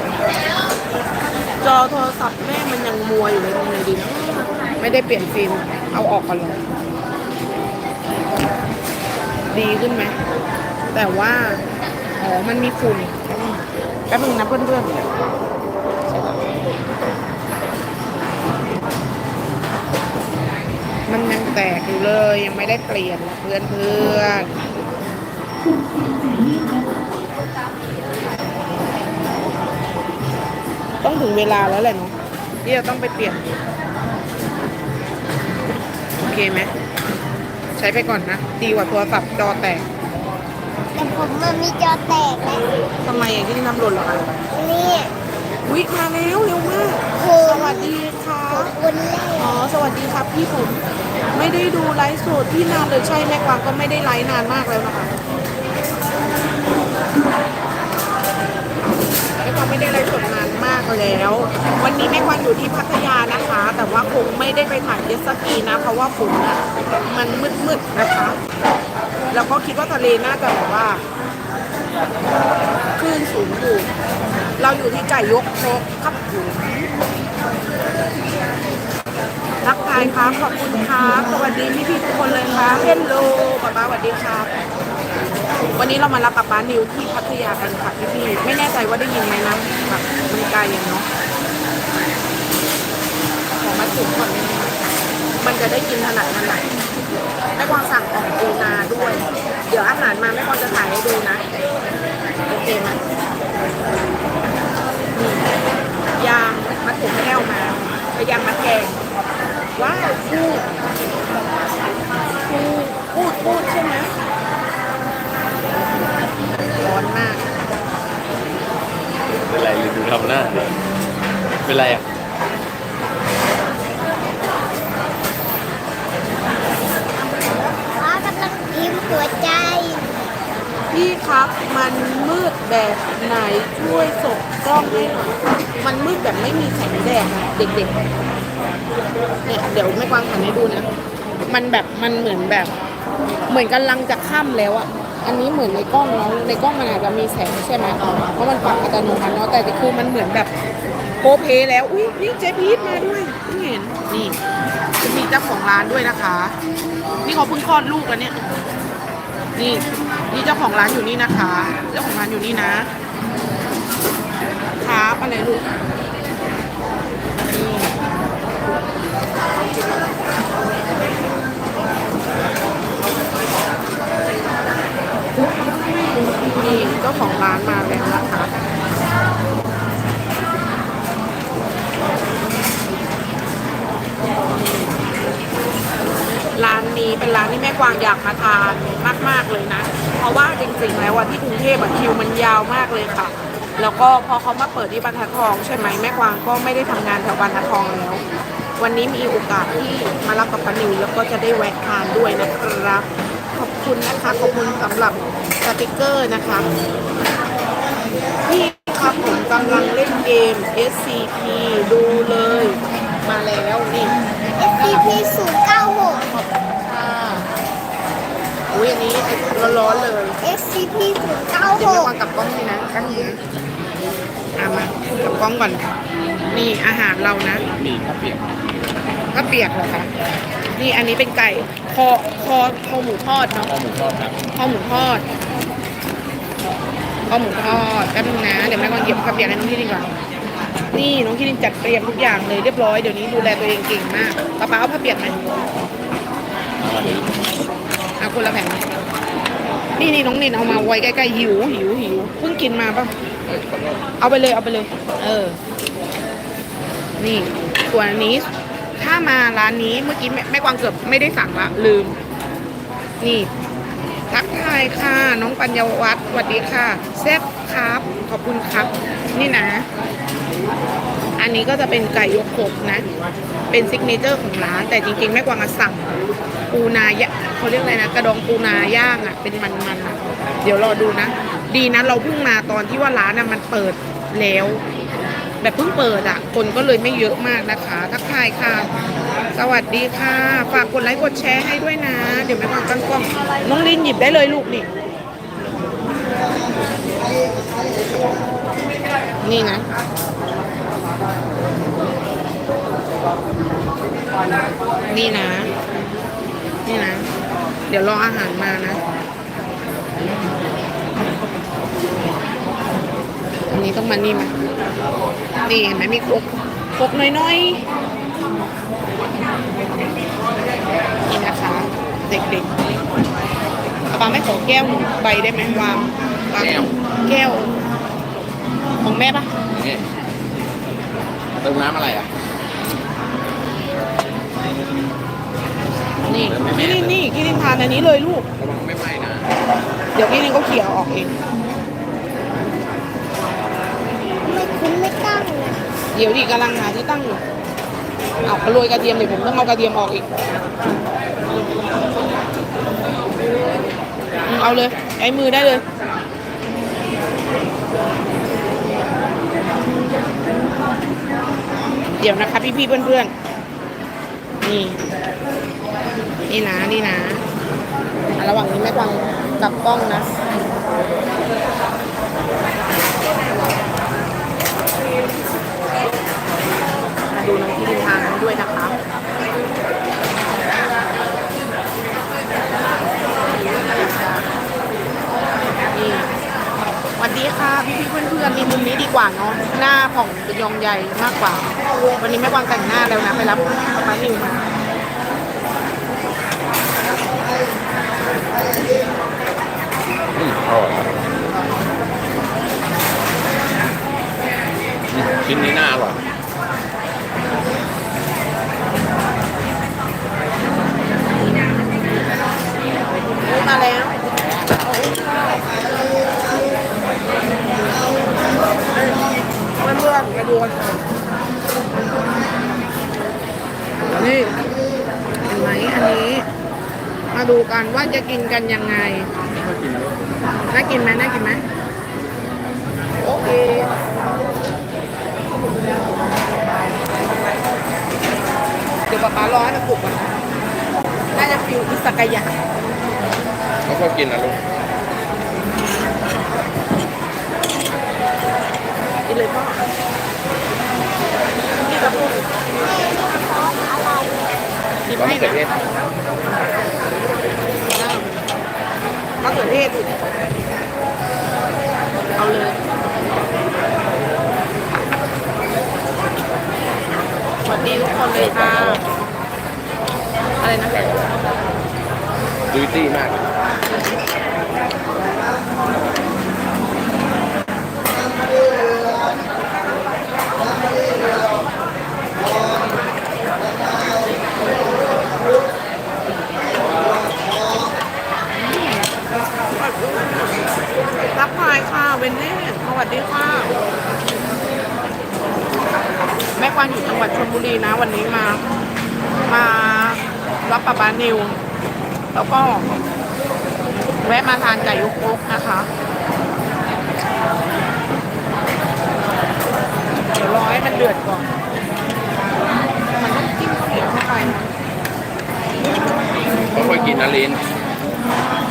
วอยู่เลยทำไงดีนะไม่ได้เปลี่ยนฟิล์มเอาออกก่อนเลย ดีขึ้นไหมแต่ว่าอ๋อมันมีฝุ่นแป๊บนึงนะเพื่อนๆมันยังแตกอยู่เลยยังไม่ได้เปลี่ยนเพื่อนเพื่อนต้องถึงเวลาแล้วแหละเนาะ ที่จะต้องไปเปลี่ยน โอเคไหม ใช้ไปก่อนนะ ดีกว่าโทรศัพท์จอแตก แต่ผมมันมีจอแตกนะทำไมอย่างที่น้ำหล่นเหรอคะนี่วิมาแล้วเร็วมากโอ้สวัสดีค่ะคนแรกอ๋อ สวัสดีครับพี่ผม ไม่ได้ดูไลฟ์สดพี่นานเลยใช่แม่กวางก็ไม่ได้ไลฟ์นานมากแล้วนะคะแม่กวางไม่ได้ไลฟ์สดนานมาก แล้ว วันนี้แม่กวางอยู่ที่พัทยานะคะ แต่ว่าคงไม่ได้ไปถ่ายเจสกีนะ เพราะว่าฝนอะมันมืดๆนะคะ แล้วก็คิดว่าทะเลน่าจะแบบว่าคลื่นสูงอยู่ เราอยู่ที่ไก่ยกโคกครับอยู่ทักทายครับขอบคุณครับสวัสดีพี่พี่ๆทุกคนเลยครับเฮลโลป๊าป๊าสวัสดีครับ วันนี้เรามารับป๊าป๊านิวที่พัทยากันค่ะพี่พี่ไม่แน่ใจว่าได้ยินไหมนะแบบมันไกลอย่างเนาะขอมาถึงก่อนได้ไหมมันจะได้กินขนาดนั้นไหนแม่กวางสั่งของปูนาด้วย เดี๋ยวอาหารมาแม่กวางจะถ่ายให้ดูนะโอเคไหมยางมาถุงแก้วมาพยายามมาแกงว้าวพู เป็นไรอะฟ้ากำลังพิมพ์หัวใจ พี่ครับมันมืดแบบไหนช่วยส่งกล้องให้หน่อยมันมืดแบบไม่มีแสงแดดอะเด็กๆเนี่ยเดี๋ยวไม่กวางถ่ายให้ดูนะ มันแบบมันเหมือนแบบ เหมือนกำลังจะค่ำแล้วอะอันนี้เหมือนในกล้องเนาะในกล้องมันอาจจะมีแสงใช่ไหมเพราะมันปรับอัตโนมัติเนาะแต่คือมันเหมือนแบบ โพเพแล้ว อุ้ยนี่เจ๊พีทมาด้วยเพิ่งเห็น นี่จะมีเจ้าของร้านด้วยนะคะ นี่เขาเพิ่งคลอดลูกแล้วเนี่ย นี่นี่เจ้าของร้านอยู่นี่นะคะ เจ้าของร้านอยู่นี่นะครับอะไรลูกนี่นี่เจ้าของร้านมาแล้วนะคะ นี้เป็นร้านที่แม่กวางอยากมาทานมาก ๆ เลยนะ เพราะว่าจริงๆแล้วว่าที่กรุงเทพอะคิวมันยาวมากเลยค่ะ แล้วก็พอเขามาเปิดที่บรรทัดทองใช่ไหมแม่กวางก็ไม่ได้ทำงานแถวบรรทัดทองแล้ว วันนี้มีโอกาสที่มารับกับปานิวแล้วก็จะได้แวะทานด้วยนะครับ ขอบคุณนะคะขอบคุณสำหรับสติกเกอร์นะคะพี่ครับผมกำลังเล่นเกม SCP ดูเลย มาแล้วนี่ SCP 0 9ค่ะ อุ้ยอันนี้ร้อนๆเลย6 SCP 0 9เดี๋ยวไม่วาง6กับกล้องนี่นะกั้งนี้นะเอามากับกล้องก่อน นี่อาหารเรานะมีข้าวเปียกก็เปียกเหรอคะนี่อันนี้เป็นไก่คอคอคอหมูทอดเนาะ ข้าวหมูทอดครับคอหมูทอดคอหมูทอดแป๊บนึงนะ เดี๋ยวแม่ก่อนเหยียบข้าวเปียกให้น้องที่ดีกว่า นี่น้องที่ดินจัดเตรียมทุกอย่างเลยเรียบร้อย เดี๋ยวนี้ดูแลตัวเองเก่งมากป้าป้าเอาผ้าเปียกไหม เอาเดี๋ยวเอา คนละแผ่นนี่นี่น้องนินเอามาไว้ใกล้ๆหิวหิวหิวเพิ่งกินมาป่ะเอาไปเลยเอาไปเลย เออ นี่ส่วนอันนี้ ถ้ามาร้านนี้เมื่อกี้แม่แม่กวางเกือบไม่ได้สั่งละลืม นี่ ทักทายค่ะ น้องปัญญาวัฒน์สวัสดีค่ะแซ่บครับ ขอบคุณครับ นี่นะ อันนี้ก็จะเป็นไก่ยกขบนะ เป็นซิกเนเจอร์ของร้าน แต่จริงๆแม่กวางสั่งปูนายะ เขาเรียกอะไรนะกระดองปูนาย่างอะเป็นมันๆอะเดี๋ยวรอดูนะ ดีนะเราเพิ่งมาตอนที่ว่าร้านอะมันเปิดแล้ว แบบเพิ่งเปิดอะ คนก็เลยไม่เยอะมากนะคะ ทักทายค่ะ สวัสดีค่ะ ฝากกดไลค์กดแชร์ให้ด้วยนะ เดี๋ยวแม่กวางตั้งกล้องน้องลินหยิบได้เลยลูกนี่นี่นะนี่นะ นี่นะ เดี๋ยวรออาหารมานะอันนี้ต้องมานี่มานี่เห็นไหมมีครกครกน้อยๆนี่นะคะ เด็กๆเอาปาไม่ขอแก้วหนึ่งใบได้ไหมวางวางแก้วแก้วของแม่ปะนี่เติมน้ำอะไรอะ นี่ไม่แม่นี่นี่กินทานอันนี้เลยลูก ระวังไม่ไหม้นะเดี๋ยวพี่นินก็เขี่ยออกเอง ไม่คุ้นไม่ตั้งนะเดี๋ยวดิกำลังหาที่ตั้งอยู่เอาโรยกระเทียมเดี๋ยวผมต้องเอากระเทียมออกอีกอืมเอาเลยใช้มือได้เลย เดี๋ยวนะคะพี่ๆเพื่อนๆ นี่ นี่นะนี่นะระหว่างนี้แม่กวางกลับกล้องนะมาดูน้องที่ดินทางนั้นด้วยนะคะนี่สวัสดีค่ะพี่พี่ๆเพื่อนๆนี่มุมนี้ดีกว่าเนาะหน้าของยองใหญ่มากกว่า วันนี้แม่กวางแต่งหน้าแล้วนะไปรับป้านิวมา จะกินกันยังไง น่ากินไหมน่ากินไหมโอเคเดี๋ยวป๊าป๊ารอให้มันสุกก่อนน่าจะฟิวอิสกายะเขาก็กินนะลูกกินเลยพ่อนี่จะพูดกินแล้วให้มะเขือนะ เทศมะเขือเทศอีกเอาเลยสวัสดีทุกคนเลยค่ะ อะไรนะดุยตี้มาก รับพายค่ะเวนเน่สวัสดีค่ะ แม่กวางอยู่จังหวัดชลบุรีนะ วันนี้มา มารับปะบานิว แล้วก็ แวะมาทานไก่ยุกกนะคะเดี๋ยวรอให้มันเดือดก่อน มันต้องจิ้มข้าวเหนียวเข้าไปนะค่อยๆกินนะลิน